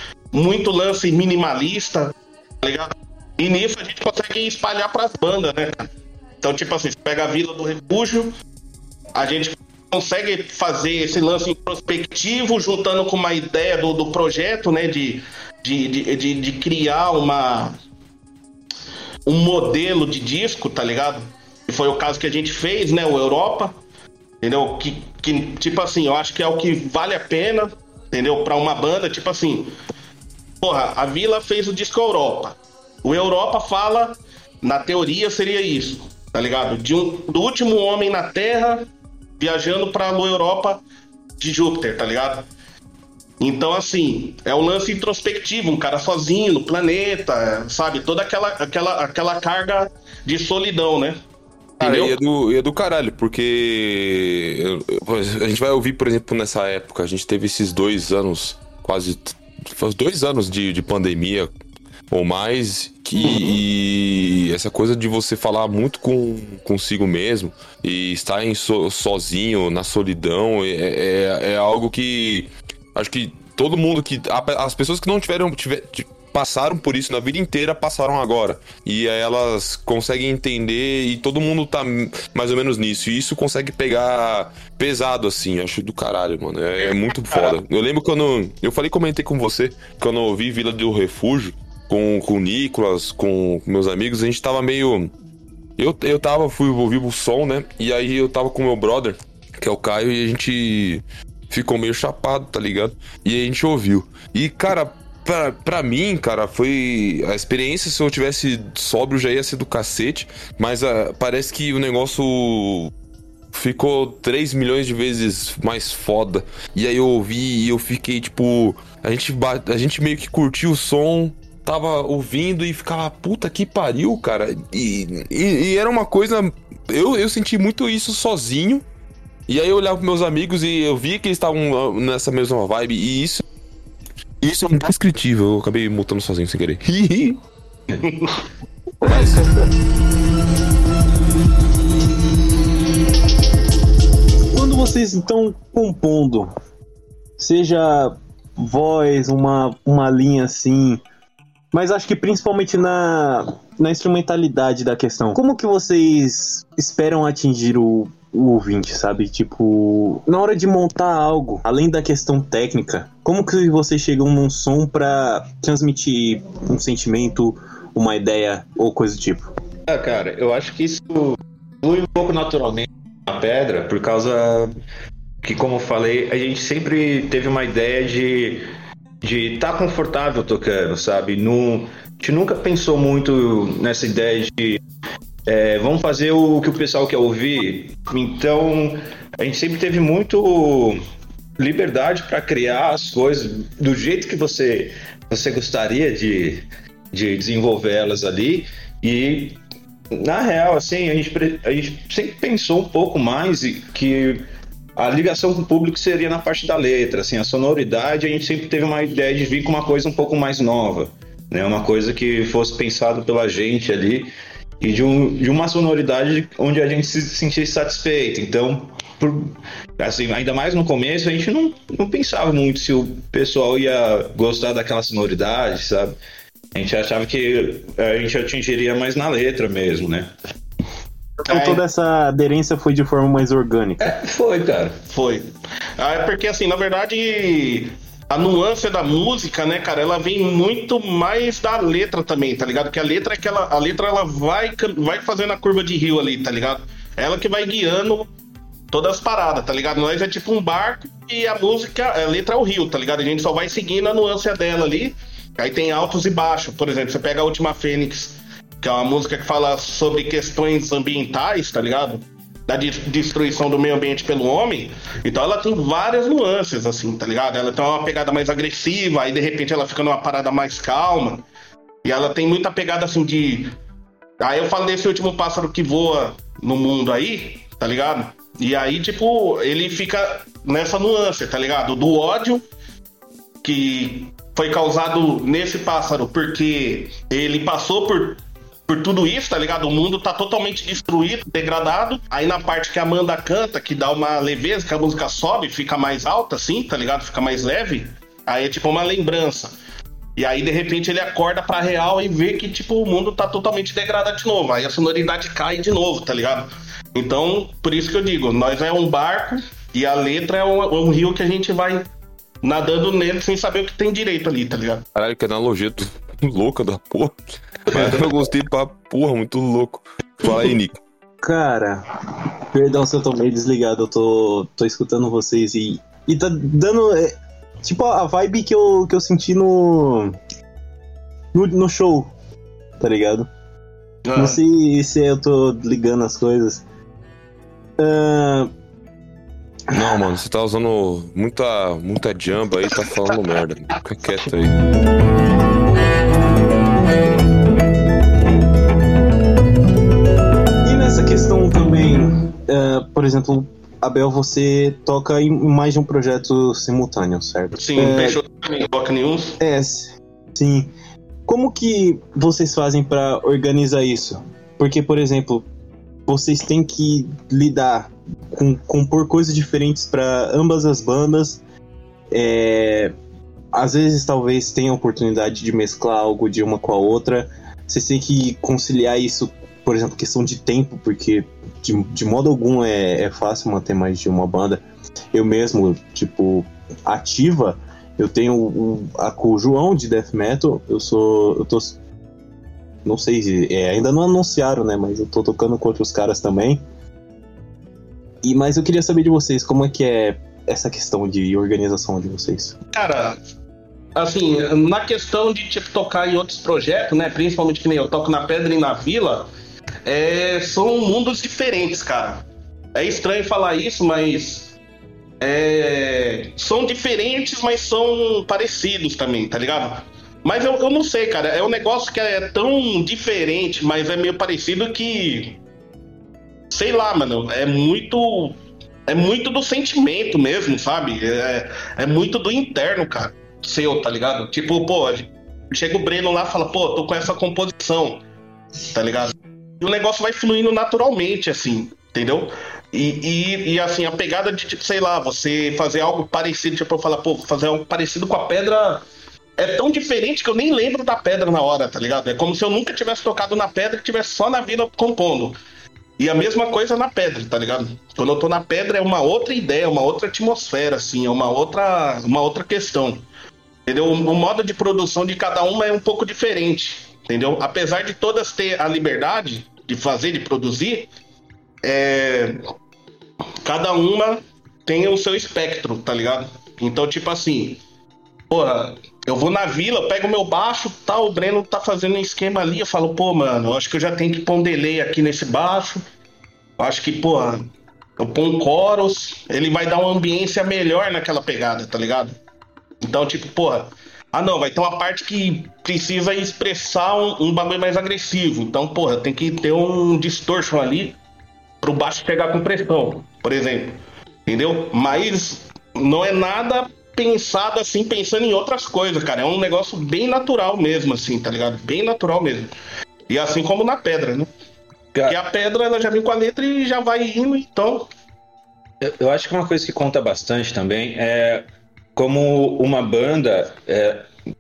muito lance minimalista, tá ligado? E nisso a gente consegue espalhar pras bandas, né, Então, tipo assim, você pega a Vila do Refúgio, a gente consegue fazer esse lance introspectivo, juntando com uma ideia do, do projeto, né, de, de, de, de, de criar uma um modelo de disco, tá ligado? E foi o caso que a gente fez, né? O Europa, entendeu? Que, que tipo assim, eu acho que é o que vale a pena, entendeu? Para uma banda, tipo assim, porra, a Vila fez o disco Europa. O Europa fala, na teoria seria isso, tá ligado? De um, do último homem na Terra viajando para a Europa de Júpiter, tá ligado? Então, assim, é um lance introspectivo, um cara sozinho no planeta, sabe? Toda aquela, aquela, aquela carga de solidão, né? Cara, e é, do, e é do caralho, porque a gente vai ouvir, por exemplo, nessa época, a gente teve esses dois anos, quase dois anos de, de pandemia ou mais, que uhum. e essa coisa de você falar muito com consigo mesmo e estar em so, sozinho, na solidão, é, é, é, algo que acho que todo mundo que. As pessoas que não tiveram. Tiver, passaram por isso na vida inteira, passaram agora. E aí elas conseguem entender e todo mundo tá mais ou menos nisso. E isso consegue pegar pesado, assim. Acho do caralho, mano. É, é muito foda. Eu lembro quando. Eu falei, comentei com você, quando eu vi Vila do Refúgio, com, com o Nicolas, com meus amigos, a gente tava meio. Eu, eu tava, fui ouvir o som, né? E aí eu tava com meu brother, que é o Caio, e a gente ficou meio chapado, tá ligado? E a gente ouviu. E, cara, pra, pra mim, cara, foi. A experiência, se eu tivesse sóbrio, já ia ser do cacete. Mas uh, parece que o negócio ficou 3 milhões de vezes mais foda. E aí eu ouvi e eu fiquei, tipo. A gente, a gente meio que curtiu o som. Tava ouvindo e ficava, puta que pariu, cara. E, e, e era uma coisa. Eu, eu senti muito isso sozinho. E aí eu olhava pros meus amigos e eu via que eles estavam ah, nessa mesma vibe. E isso isso é indescritível. Eu acabei mutando sozinho sem querer. Quando vocês estão compondo, seja voz, uma, uma linha assim, mas acho que principalmente na, na instrumentalidade da questão, como que vocês esperam atingir o o ouvinte, sabe? Tipo, na hora de montar algo, além da questão técnica, como que vocês chegam num som para transmitir um sentimento, uma ideia ou coisa do tipo? Ah, cara, eu acho que isso flui um pouco naturalmente na pedra, por causa que, como eu falei, a gente sempre teve uma ideia de de estar tá confortável tocando, sabe? Não, a gente nunca pensou muito nessa ideia de é, vamos fazer o que o pessoal quer ouvir. Então, a gente sempre teve muito liberdade para criar as coisas do jeito que você, você gostaria de, de desenvolvê-las ali. E, na real, assim, a gente, a gente sempre pensou um pouco mais que a ligação com o público seria na parte da letra, assim, a sonoridade, a gente sempre teve uma ideia de vir com uma coisa um pouco mais nova, né? Uma coisa que fosse pensado pela gente ali e de, um, de uma sonoridade onde a gente se sentisse satisfeito. Então, por, assim, ainda mais no começo, a gente não, não pensava muito se o pessoal ia gostar daquela sonoridade, sabe? A gente achava que a gente atingiria mais na letra mesmo, né? Então toda essa aderência foi de forma mais orgânica. É, foi, cara. Foi. Ah, é porque assim, na verdade, a nuance da música, né, cara, ela vem muito mais da letra também, tá ligado? Que a letra é aquela. A letra ela vai, vai fazendo a curva de rio ali, tá ligado? Ela que vai guiando todas as paradas, tá ligado? Nós é tipo um barco e a música, a letra é o rio, tá ligado? A gente só vai seguindo a nuance dela ali. Aí tem altos e baixos. Por exemplo, você pega a última Fênix, que é uma música que fala sobre questões ambientais, tá ligado? Da destruição do meio ambiente pelo homem. Então ela tem várias nuances, assim, tá ligado? Ela tem uma pegada mais agressiva, aí de repente ela fica numa parada mais calma. E ela tem muita pegada assim de. Aí eu falo desse último pássaro que voa no mundo aí, tá ligado? E aí, tipo, ele fica nessa nuance, tá ligado? Do ódio que foi causado nesse pássaro porque ele passou por por tudo isso, tá ligado? O mundo tá totalmente destruído, degradado. Aí na parte que a Amanda canta, que dá uma leveza, que a música sobe, fica mais alta, assim, tá ligado? Fica mais leve. Aí é tipo uma lembrança. E aí, de repente, ele acorda pra real e vê que, tipo, o mundo tá totalmente degradado de novo. Aí a sonoridade cai de novo, tá ligado? Então, por isso que eu digo, nós é um barco e a letra é um, um rio que a gente vai nadando nele sem saber o que tem direito ali, tá ligado? Caralho, que analogia louca da porra. Mas eu gostei pra porra, muito louco. Fala aí, Nico. Cara, perdão se eu tô meio desligado, eu tô, tô escutando vocês e, e tá dando. É, tipo a vibe que eu, que eu senti no, no. no show, tá ligado? Ah. Não sei se eu tô ligando as coisas. Uh, Não, mano, você tá usando muita, muita jamba aí, tá falando merda. Fica quieto aí. Uh, por exemplo, Abel, você toca em mais de um projeto simultâneo, certo? Sim, é, fechou também, Rock News. É, sim. Como que vocês fazem para organizar isso? Porque, por exemplo, vocês têm que lidar com compor coisas diferentes para ambas as bandas. É, às vezes, talvez tenha a oportunidade de mesclar algo de uma com a outra. Vocês têm que conciliar isso, por exemplo, questão de tempo, porque de, de modo algum é, é fácil manter mais de uma banda. Eu mesmo, tipo, ativa, eu tenho o, a, o João de Death Metal, eu sou. Eu tô. Não sei, é, ainda não anunciaram, né? Mas eu tô tocando com outros caras também. E, mas eu queria saber de vocês, como é que é essa questão de organização de vocês? Cara, assim, na questão de tipo, tocar em outros projetos, né? Principalmente que nem eu toco na Pedra e na Vila, é, são mundos diferentes, cara. É estranho falar isso, mas é, são diferentes, mas são parecidos também, tá ligado? Mas eu, eu não sei, cara. É um negócio que é tão diferente, mas é meio parecido que sei lá, mano, é muito. É muito do sentimento mesmo, sabe? É, é muito do interno, cara. Seu, tá ligado? Tipo, pô, chega o Breno lá e fala, pô, tô com essa composição, tá ligado? E o negócio vai fluindo naturalmente, assim, entendeu? E, e, e, assim, a pegada de, tipo, sei lá, você fazer algo parecido, tipo, eu falar, pô, fazer algo parecido com a pedra é tão diferente que eu nem lembro da pedra na hora, tá ligado? É como se eu nunca tivesse tocado na pedra e tivesse só na vida compondo. E a mesma coisa na pedra, tá ligado? Quando eu tô na pedra é uma outra ideia, uma outra atmosfera, assim, é uma outra, uma outra questão. Entendeu? O modo de produção de cada uma é um pouco diferente, entendeu? Apesar de todas ter a liberdade de fazer, de produzir, é... cada uma tem o seu espectro, tá ligado? Então, tipo assim, porra, eu vou na vila, pego meu baixo, tá, o Breno tá fazendo um esquema ali, eu falo, pô, mano, eu acho que eu já tenho que pôr um delay aqui nesse baixo. Eu acho que, pô, eu ponho um chorus, ele vai dar uma ambiência melhor naquela pegada, tá ligado? Então, tipo, porra, ah não, vai ter uma parte que precisa expressar um, um bagulho mais agressivo. Então, porra, tem que ter um distortion ali pro baixo chegar com pressão, por exemplo. Entendeu? Mas não é nada pensado assim, pensando em outras coisas, cara. É um negócio bem natural mesmo, assim, tá ligado? Bem natural mesmo. E assim como na pedra, né? Porque a pedra ela já vem com a letra e já vai indo, então. Eu, eu acho que uma coisa que conta bastante também é como uma banda é,